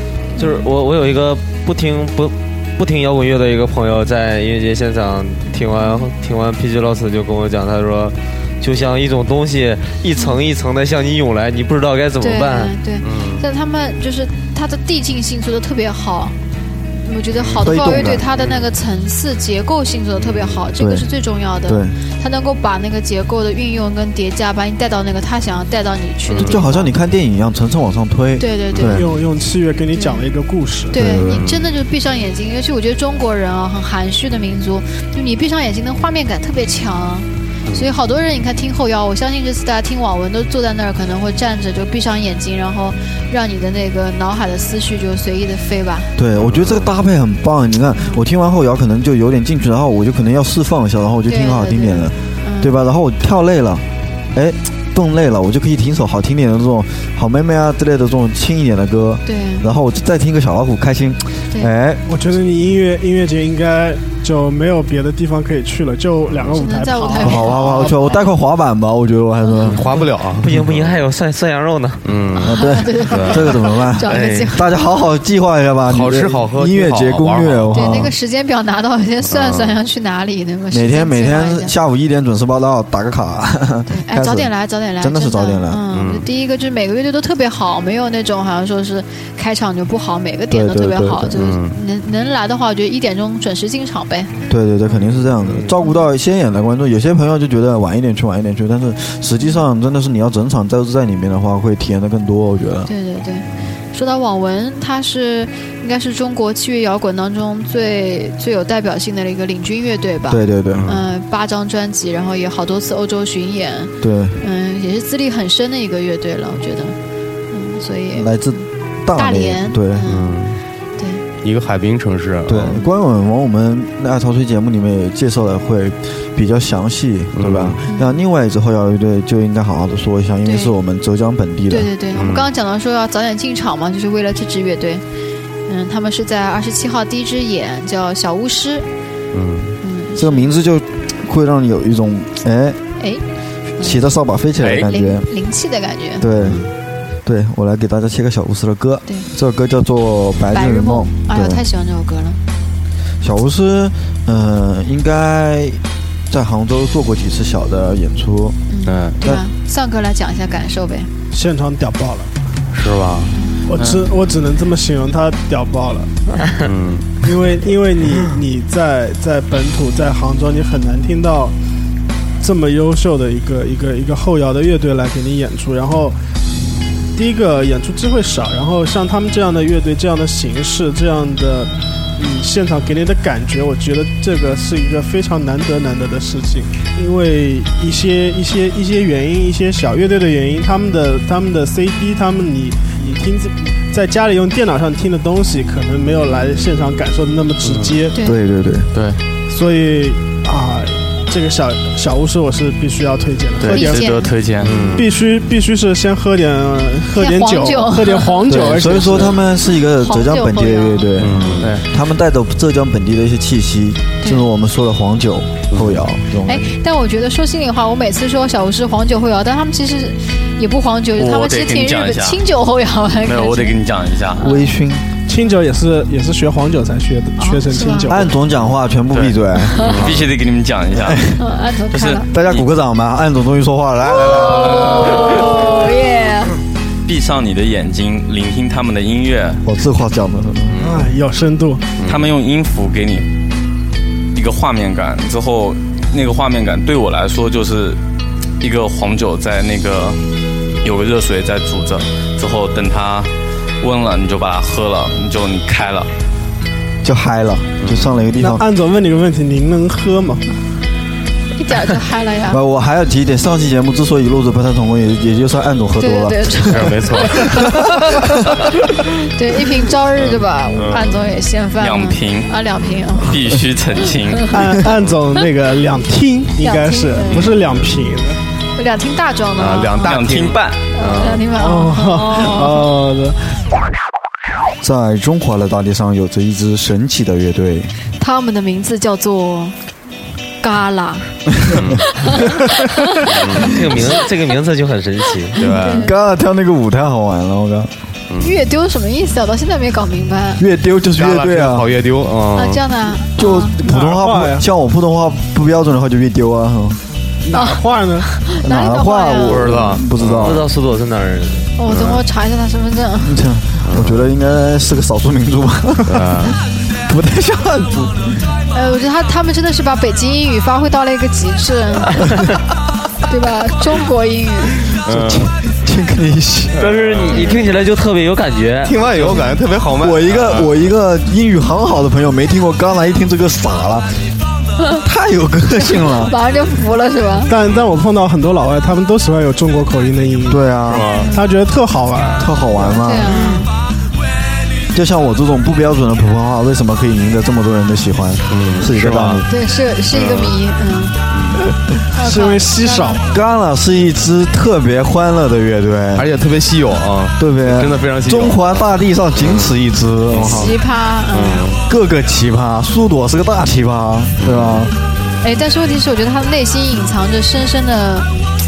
就是我我有一个不听不不听摇滚乐的一个朋友，在音乐节现场听完听完 PG Lost 就跟我讲，他说就像一种东西一层一层的向你涌来，你不知道该怎么对办。对，嗯但他们就是他的递进性做的特别好，我觉得好的推报动乐感队嗯它的那个层次结构性做的特别好，这个对是最重要的。对，它能够把那个结构的运用跟叠加，把你带到那个他想要带到你去的地方。就好像你看电影一样，层层往上推。对对对对，用用器乐给你讲了一个故事。对嗯你真的就是闭上眼睛，尤其我觉得中国人啊，很含蓄的民族，就你闭上眼睛的画面感特别强。嗯所以好多人，你看听后摇，我相信这次大家听网文都坐在那儿，可能会站着就闭上眼睛，然后让你的那个脑海的思绪就随意的飞吧。对，我觉得这个搭配很棒。你看，我听完后摇可能就有点进去，然后我就可能要释放一下，然后我就听个好听点的，对吧？然后我跳累了，哎，动累了，我就可以听首好听点的这种好妹妹啊之类的这种轻一点的歌。对然后我再听个小老虎开心，哎，我觉得你音乐音乐节应该就没有别的地方可以去了，就两个舞台在跑。舞台哦好玩玩，我去，我带块滑板吧，我觉得我还是滑不了，啊不行不行，还有涮涮羊肉呢。嗯，啊，对，这个怎么办 找个计划？大家好好计划一下吧。好吃你的好喝音乐听好节攻略，玩好我对靠那个时间表拿到，先算算要去哪里，那个时每间天啊每计划一下天下午一点准时报到，打个卡。 哎，开早始点来，早点来，真的是早点来嗯，就第一个就是每个乐队都特别好，没有那种好像说是开场就不好，每个点都对特对别好，对就对嗯是能能来的话，我觉得一点钟准时进场呗。对对对，肯定是这样嗯的，照顾到先眼的观众。有些朋友就觉得晚一点去，晚一点去，但是实际上真的是你要整场都在里面的话，会体验的更多。我觉得，对对对，说到网文，它是应该是中国器乐摇滚当中最最有代表性的一个领军乐队吧？对对对嗯，八张专辑，然后也好多次欧洲巡演，对，嗯，也是资历很深的一个乐队了，我觉得，嗯，所以来自大大连嗯对，嗯一个海滨城市，啊对，关文往我们那爱潮吹节目里面也介绍了，会比较详细，对吧？嗯那另外一支后摇乐队就应该好好的说一下，因为对是我们浙江本地的。对对对，我们刚刚讲到说要早点进场嘛，就是为了这支乐队。嗯，他们是在二十七号第一支演，叫小巫师。这个名字就会让你有一种哎，哎，骑着扫把飞起来的感觉。灵灵气的感觉。对，对我来给大家切个小巫师的歌，对这首歌叫做《白白日日梦梦》。，哎呀，对太喜欢这首歌了。小巫师，嗯，应该在杭州做过几次小的演出，嗯，对吧？上哥来讲一下感受呗。现场屌爆了，是吧？我只我只能这么形容，他屌爆了。嗯， 因为因为你你在在本土在杭州，你很难听到这么优秀的一个一个一个后摇的乐队来给你演出。然后第一个演出机会少，然后像他们这样的乐队、这样的形式、这样的嗯现场给你的感觉，我觉得这个是一个非常难得难得的事情。因为一些一些一些原因，一些小乐队的原因，他们的他们的 CD，他们你你听自在家里用电脑上听的东西，可能没有来现场感受的那么直接。对对对对对，嗯所以啊，这个小小巫师我是必须要推荐的，喝对，点值得推荐。嗯必须必须是先喝点喝点先酒，黄酒喝点黄酒，而对，且所以说他们是一个浙江本地的乐队， 嗯，对，他们带走浙江本地的一些气息，正如我们说的黄酒、后摇这种。哎，但我觉得说心里话，我每次说小巫师黄酒后摇，但他们其实也不黄酒，我他们其实得跟挺你日讲本一下清酒后摇啊。 没有，我得给你讲一 下。微醺，清酒也是也是学黄酒才学的，哦学成清酒。按总讲话，全部闭嘴。嗯我必须得给你们讲一 下，嗯，按头就看是了。 大家鼓个掌吧，按总终于说话了，来来来。哦耶！闭上你的眼睛，聆听他们的音乐，我这话讲的，啊，有深度，嗯他们用音符给你一个画面感，之后那个画面感对我来说就是一个黄酒在那个有个热水在煮着，之后等它温了，你就把它喝了，你就你开了。就嗨了，就上了一个地那方。安总问你个问题，您能喝吗？一点儿就嗨了呀啊，！我还要提一点，上期节目之所以录制不太成功，也也就是按总喝多对了。对对，是没错，对，一瓶朝日对吧？安总也掀翻了。两瓶啊，两瓶啊。必须澄 清，按按总那个两听应该是两听对不是两瓶？两听大壮的吗？啊两大啊两听半。哦两听吧。哦，哦，在中华的大地上有着一支神奇的乐队，他们的名字叫做嘎啦，这个名这个名字就很神奇，对吧？刚刚跳那个舞太好玩了，我靠！乐丢什么意思啊？我到现在没搞明白。乐丢就是乐队啊，好乐丢，啊，嗯这，样的啊，就普通话哪儿话呀不像我普通话不标准的话就乐丢啊。哪儿画呢？哪里的画呀？不知道，不知道，不知道苏朵是哪儿人。哦我等我查一下他身份证。 我觉得应该是个少数民族吧， 不太像汉族。哎，我觉得他他们真的是把北京英语发挥到了一个极致， 对吧？中国英语，听跟你一起，但是你你听起来就特别有感觉。 听完以后感觉特别好卖。我一个我一个英语很好的朋友没听过，刚来一听这个傻 了，太有个性了。马上就服了是吧？但但我碰到很多老外，他们都喜欢有中国口音的英语，对啊，他觉得特好玩。特好玩嘛对。啊，就像我这种不标准的普通话，为什么可以赢得这么多人的喜欢？嗯，是一个道理。对，是是一个谜，嗯。是因为稀少，干了是一支特别欢乐的乐队，而且特别稀有啊，对不对？哎真的非常稀有中华大地上仅此一支，哦我靠奇葩，嗯。各个奇葩，苏朵是个大奇葩，对吧？哎，但是问题是，我觉得他内心隐藏着深深的